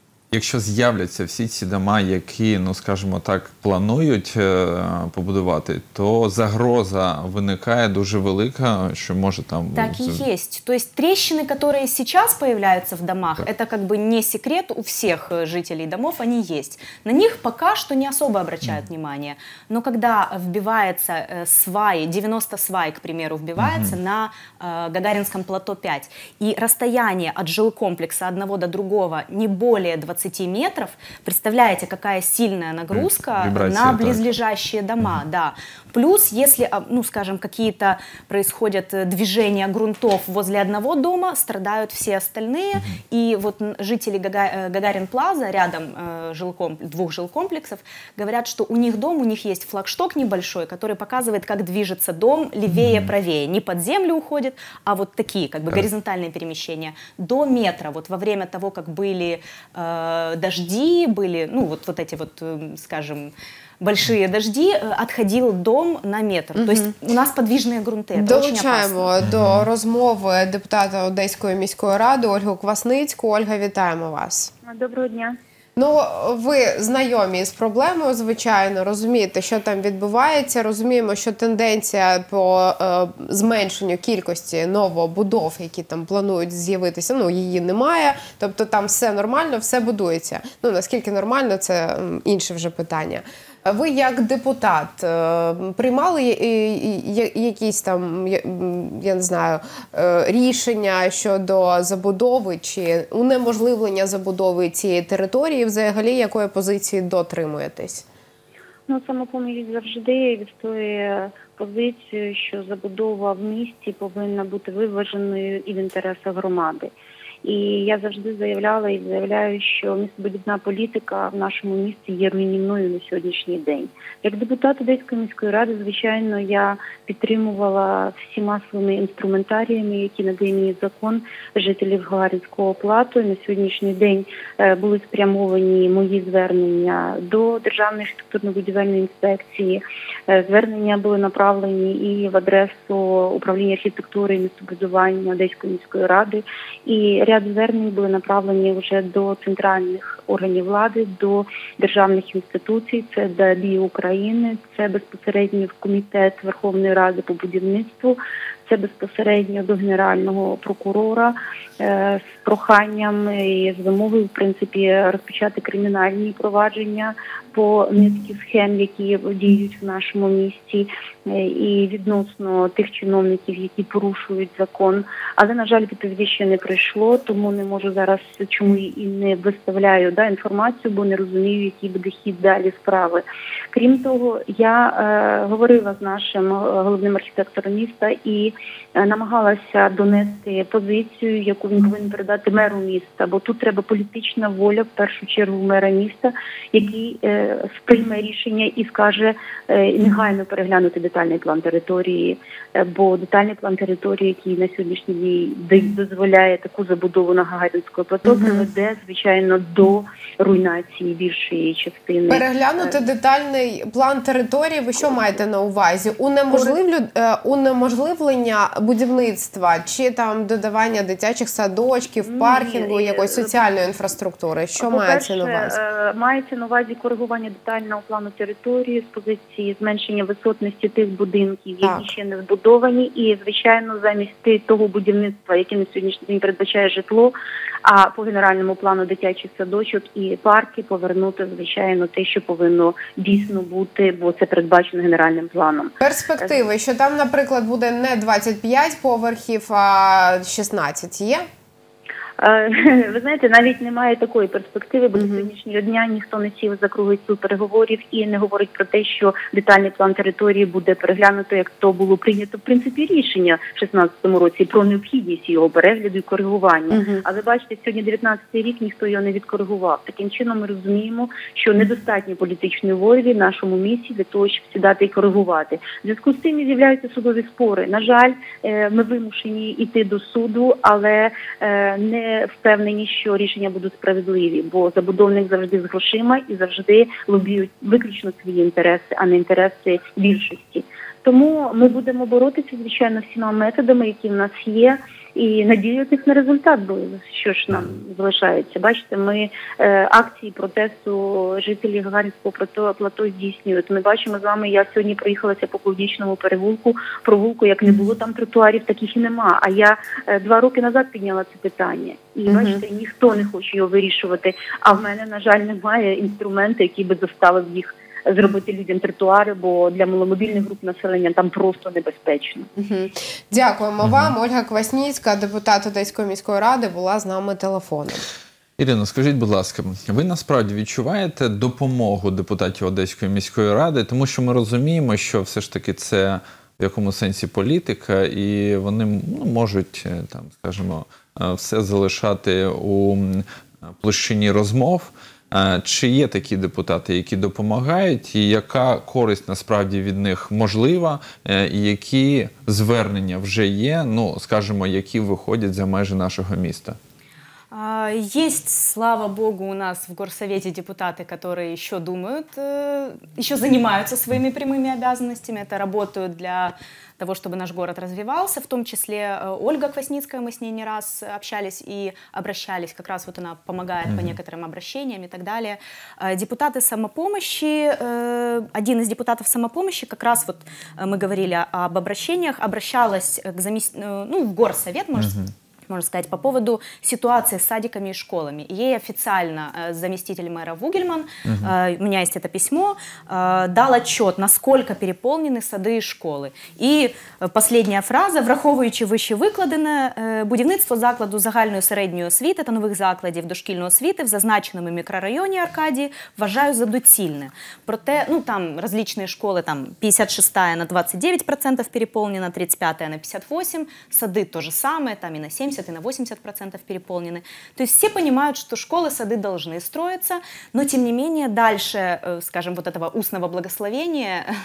Якщо з'являться всі ці дома, які, ну скажімо так, планують побудувати, то загроза виникає дуже велика, що може там так і є. Тобто тріщини, які зараз з'являються в домах, так. це как бы не секрет у всіх э, жителів домов, вони є. На них поки що не особо обращають внимание. Но когда вбивається э, сваи, 90 свай, к примеру, вбивається mm на э, Гагаринском плато 5, і расстояние от жилкомплекса одного до другого не более 20 метров, представляете, какая сильная нагрузка вибрация, на так. близлежащие дома, да. Плюс, если, а, ну, скажем, какие-то происходят э, движения грунтов возле одного дома, страдают все остальные, и вот жители Гага- э, Гагарин Плаза, рядом э, жилком, двух жилкомплексов, говорят, что у них дом, у них есть флагшток небольшой, который показывает, как движется дом левее, правее. Не под землю уходит, а вот такие, как бы горизонтальные перемещения. До метра, вот во время того, как были э, э, дожди были, ну вот, вот эти вот, скажем, большие дожди, э, отходил дом на метр. Угу. Mm -hmm. У нас подвіжні ґрунти. Долучаємо до розмови депутата Одеської міської ради Ольгу Квасницьку. Ольга, вітаємо вас. Доброго дня. Ну, ви знайомі з проблемою, звичайно, розумієте, що там відбувається. Розуміємо, що тенденція по е, зменшенню кількості новобудов, які там планують з'явитися, ну її немає. Тобто там все нормально, все будується. Ну наскільки нормально, це інше вже питання. Ви як депутат е, приймали е, е, якісь там, я- не знаю, рішення щодо забудови чи унеможливлення забудови цієї території, взагалі якої позиції дотримуєтесь? Ну, самопоміч завжди відстоює позицію, що забудова в місті повинна бути виваженою і в інтересах громади. І я завжди заявляла і заявляю, що містобудівна політика в нашому місті є руйнівною на сьогоднішній день. Як депутат Одеської міської ради, звичайно, я підтримувала всіма своїми інструментаріями, які надає мені закон жителів Гагаринського плату. І на сьогоднішній день е, були спрямовані мої звернення до Державної архітектурно-будівельної інспекції. Е, Звернення були направлені і в адресу управління архітектури і містобудування Одеської міської ради. І ряд звернень були направлені вже до центральних органів влади, до державних інституцій. Це ДАБІ України, це безпосередньо в комітет Верховної Ради по будівництву. Це безпосередньо до генерального прокурора е, з проханням і з вимогою, в принципі, розпочати кримінальні провадження по низці схем, які діють в нашому місті, е, і відносно тих чиновників, які порушують закон. Але на жаль, відповіді ще не прийшло, тому не можу зараз чому і не виставляю да інформацію, бо не розумію, який буде хід далі справи. Крім того, я е, говорила з нашим е, головним архітектором міста і намагалася донести позицію, яку він повинен передати меру міста. Бо тут треба політична воля в першу чергу мера міста, який е, сприйме рішення і скаже е, негайно переглянути детальний план території. Е, бо детальний план території, який на сьогоднішній день дозволяє таку забудову на Гагаринського плато, приведе звичайно до руйнації більшої частини. Переглянути детальний план території. Ви що маєте на увазі? Унеможливлю е, унеможливлення будівництва чи там додавання дитячих садочків, паркінгу, е, якоїсь соціальної інфраструктури? Що мається на увазі? е, мається на увазі коригування детального плану території з позиції зменшення висотності тих будинків, які Так. ще не вбудовані, і звичайно, замість того будівництва, яке на сьогоднішній день передбачає житло. А по генеральному плану дитячий садочок і парки повернути звичайно те, що повинно дійсно бути, бо це передбачено генеральним планом. Перспективи, що там, наприклад, буде не 25 поверхів, а 16 є? Е, Ви знаєте, навіть немає такої перспективи, бо до сьогоднішнього дня ніхто не сів за круглий стіл переговорів і не говорить про те, що детальний план території буде переглянуто, як то було прийнято в принципі рішення в 16-му році про необхідність його перегляду і коригування. Але бачите, сьогодні 19-й рік ніхто його не відкоригував. Таким чином ми розуміємо, що недостатньо політичної волі в нашому місті для того, щоб сідати і коригувати. В зв'язку з цим і з'являються судові спори. На жаль, е, ми вимушені йти до суду, але е, не впевнені, що рішення будуть справедливі, бо забудовник завжди з грошима і завжди лобіють виключно свої інтереси, а не інтереси більшості. Тому ми будемо боротися звичайно всіма методами, які в нас є, і надіятися на результат. Бо що ж нам залишається? Бачите, ми е, акції протесту жителі Гагарінського плато, здійснюють. Ми бачимо з вами. Я сьогодні проїхалася по північному перевулку. Провулку, як не було там тротуарів, таких і нема. А я е, два роки назад підняла це питання, і бачите, ніхто не хоче його вирішувати. А в мене на жаль немає інструменту, який би заставив їх. Зробити людям тротуари, бо для маломобільних груп населення там просто небезпечно. Мгм. Дякуємо вам. Ольга Квасніцька, депутат Одеської міської ради, була з нами телефоном. Ірино, скажіть, будь ласка, ви насправді відчуваєте допомогу депутатів Одеської міської ради, тому що ми розуміємо, що все ж таки це в якому сенсі політика, і вони ну, можуть е, там, скажімо, е, все залишати у площині розмов. Чи є такі депутати, які допомагають, і яка користь насправді від них можлива, е, і які звернення вже є, ну скажімо, які виходять за межі нашого міста? А, Есть, слава богу, у нас в горсовете депутаты, которые еще думают, э, еще занимаются своими прямыми обязанностями, это работают для того, чтобы наш город развивался, в том числе э, Ольга Квасницкая, мы с ней не раз общались и обращались, как раз вот она помогает по некоторым обращениям и так далее. Э, Депутаты самопомощи, э, один из депутатов самопомощи, как раз вот мы говорили об обращениях, обращалась к замес- ну, в горсовет, может можно сказать, по поводу ситуации с садиками и школами. Ей официально э, заместитель мэра Вугельман, угу. у меня есть это письмо, э, дал отчет, насколько переполнены сады и школы. И последняя фраза, враховуючи вище викладене, будівництво закладу загальної середньої освіти та нових закладів дошкільної освіти в зазначеному мікрорайоні Аркадії вважаю за доцільне. Проте, ну там различные школи, там 56 на 29% переполнена, 35 на 58, сады то же самое, там и на 70 70 и на 80% переполнены. То есть все понимают, что школы, сады должны строиться, но тем не менее дальше, э, скажем, вот этого устного благословения